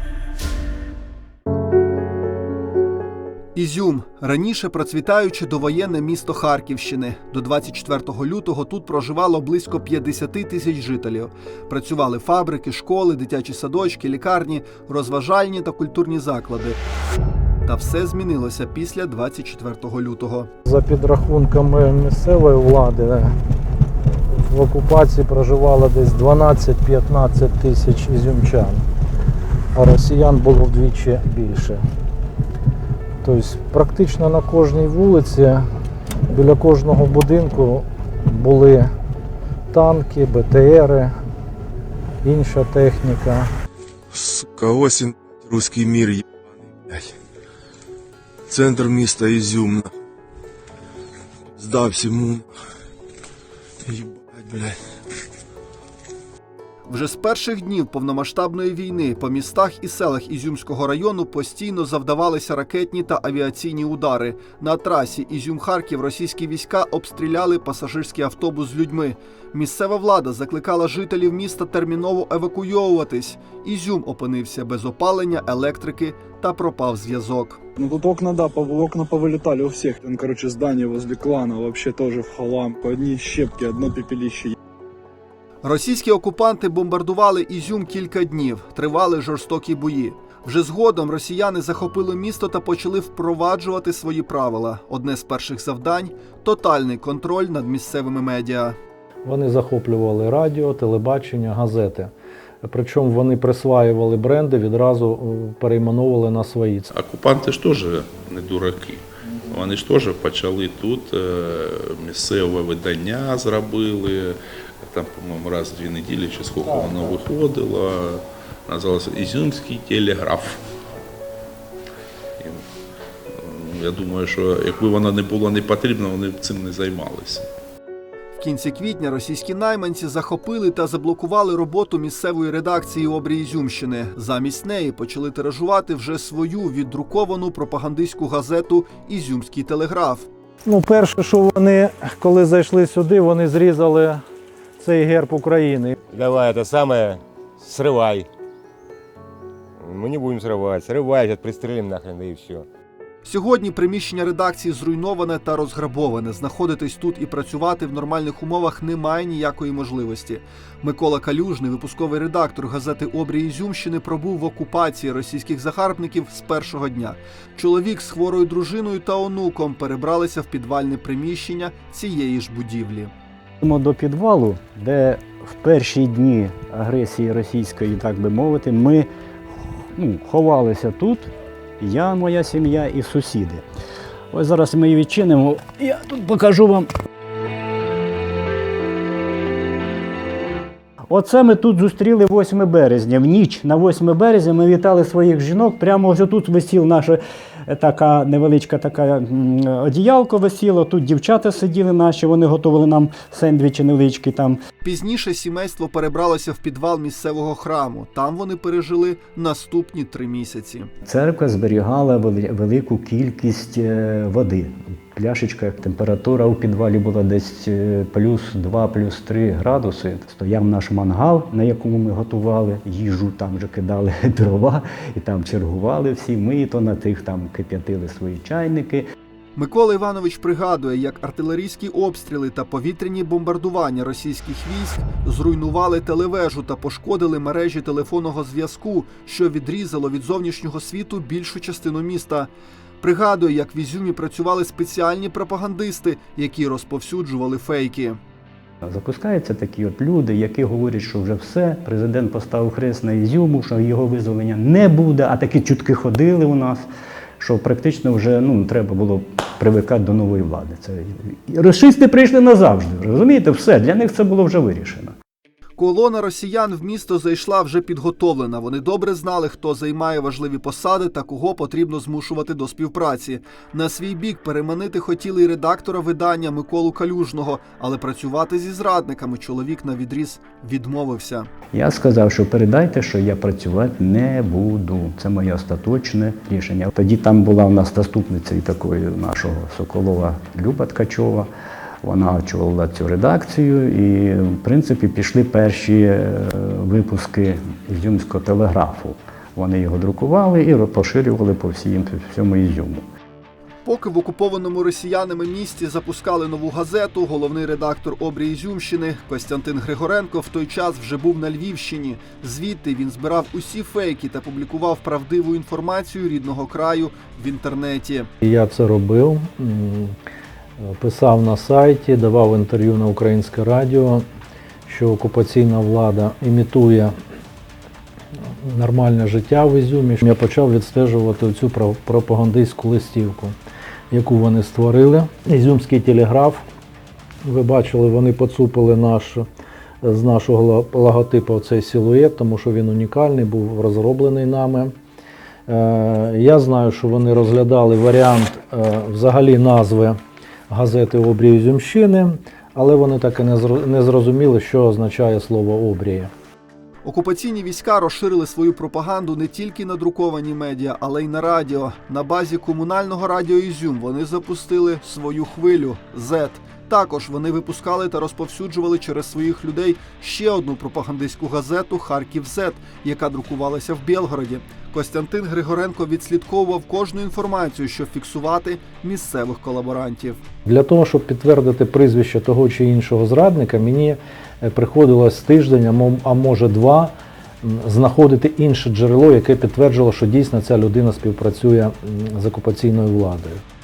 Ізюм раніше процвітаюче довоєнне місто Харківщини. До 24 лютого тут проживало близько 50 тисяч жителів. Працювали фабрики, школи, дитячі садочки, лікарні, розважальні та культурні заклади. Та все змінилося після 24 лютого. За підрахунками місцевої влади в окупації проживало десь 12-15 тисяч ізюмчан, а росіян було вдвічі більше. Тобто практично на кожній вулиці, біля кожного будинку були танки, БТРи, інша техніка. Сука, осень, русский мир, ебаный, блядь. Центр міста Ізюм, на. Здав всему. Ебать, блядь. Вже з перших днів повномасштабної війни по містах і селах Ізюмського району постійно завдавалися ракетні та авіаційні удари. На трасі Ізюм-Харків російські війська обстріляли пасажирський автобус з людьми. Місцева влада закликала жителів міста терміново евакуйовуватись. Ізюм опинився без опалення, електрики та пропав зв'язок. Ну тут окна, да, по, окна повылетали у всех. Там, короче, здание возле клана вообще тоже в халам. Одни щепки, одно пепелище. Російські окупанти бомбардували Ізюм кілька днів, тривали жорстокі бої. Вже згодом росіяни захопили місто та почали впроваджувати свої правила. Одне з перших завдань тотальний контроль над місцевими медіа. Вони захоплювали радіо, телебачення, газети. Причому вони присваювали бренди, відразу е, перейменовували на свої. Окупанти ж теж не дураки. Вони ж теж почали тут е, місцеве видання зробили. Там, по-моєму, раз в дві неділі чи скільки воно виходило. Називалося Ізюмський телеграф. Я думаю, що якби воно не було не потрібно, вони б цим не займалися. В кінці квітня російські найманці захопили та заблокували роботу місцевої редакції обрії Ізюмщини. Замість неї почали тиражувати вже свою віддруковану пропагандистську газету Ізюмський телеграф. Ну, перше, що вони коли зайшли сюди, вони зрізали цей герб України. Давай те саме сривай. Ми не будемо зривати, Сривай, пристрілимо нахрен, да і все. Сьогодні приміщення редакції зруйноване та розграбоване. Знаходитись тут і працювати в нормальних умовах немає ніякої можливості. Микола Калюжний, випусковий редактор газети Обрій Ізюмщини, пробув в окупації російських загарбників з першого дня. Чоловік з хворою дружиною та онуком перебралися в підвальне приміщення цієї ж будівлі. Йдемо до підвалу, де в перші дні агресії російської, так би мовити, ми ну, ховалися тут. Я, моя сім'я і сусіди. Ось зараз ми її відчинимо. Я тут покажу вам. Оце ми тут зустріли 8 березня. В ніч на 8 березня ми вітали своїх жінок. Прямо ось тут висів наша е, така невеличка така одіялка висіла. Тут дівчата сиділи наші, вони готували нам сендвічі невеличкі там. Пізніше сімейство перебралося в підвал місцевого храму. Там вони пережили наступні три місяці. Церква зберігала велику кількість е, води. Пляшечка, температура у підвалі була десь е, плюс 2, плюс 3 градуси. Стояв наш мангал, на якому ми готували їжу, там вже кидали дрова і там чергували всі. Ми то на тих там кип'ятили свої чайники. Микола Іванович пригадує, як артилерійські обстріли та повітряні бомбардування російських військ зруйнували телевежу та пошкодили мережі телефонного зв'язку, що відрізало від зовнішнього світу більшу частину міста. Пригадує, як в Ізюмі працювали спеціальні пропагандисти, які розповсюджували фейки. Запускаються такі от люди, які говорять, що вже все, президент поставив хрест на Ізюму, що його визволення не буде, а такі чутки ходили у нас, що практично вже ну, треба було привикати до нової влади. Це... Рашисти прийшли назавжди, розумієте, все, для них це було вже вирішено. Колона росіян в місто зайшла вже підготовлена. Вони добре знали, хто займає важливі посади та кого потрібно змушувати до співпраці. На свій бік переманити хотіли й редактора видання Миколу Калюжного, але працювати зі зрадниками чоловік на відріз відмовився. Я сказав, що передайте, що я працювати не буду. Це моє остаточне рішення. Тоді там була в нас заступниця і такої нашого Соколова Люба Ткачова. Вона очолила цю редакцію, і в принципі пішли перші е, випуски Ізюмського телеграфу. Вони його друкували і поширювали по всім всьому Ізюму. Поки в окупованому росіянами місті запускали нову газету, головний редактор обрії Ізюмщини Костянтин Григоренко в той час вже був на Львівщині. Звідти він збирав усі фейки та публікував правдиву інформацію рідного краю в інтернеті. Я це робив, писав на сайті, давав інтерв'ю на українське радіо, що окупаційна влада імітує нормальне життя в Ізюмі. Я почав відстежувати цю про- пропагандистську листівку, яку вони створили. Ізюмський телеграф. Ви бачили, вони поцупили наш, з нашого логотипу цей силует, тому що він унікальний, був розроблений нами. Е, Я знаю, що вони розглядали варіант е, взагалі назви газети Обрій Зюмщини, але вони так і не зро- не зрозуміли, що означає слово обрія. Окупаційні війська розширили свою пропаганду не тільки на друковані медіа, але й на радіо. На базі комунального радіо Ізюм вони запустили свою хвилю Z. Також вони випускали та розповсюджували через своїх людей ще одну пропагандистську газету Харків Z, яка друкувалася в Білгороді. Костянтин Григоренко відслідковував кожну інформацію, щоб фіксувати місцевих колаборантів. Для того, щоб підтвердити прізвище того чи іншого зрадника, мені е, приходилось тиждень, а може два, знаходити інше джерело, яке підтверджувало, що дійсно ця людина співпрацює з окупаційною владою.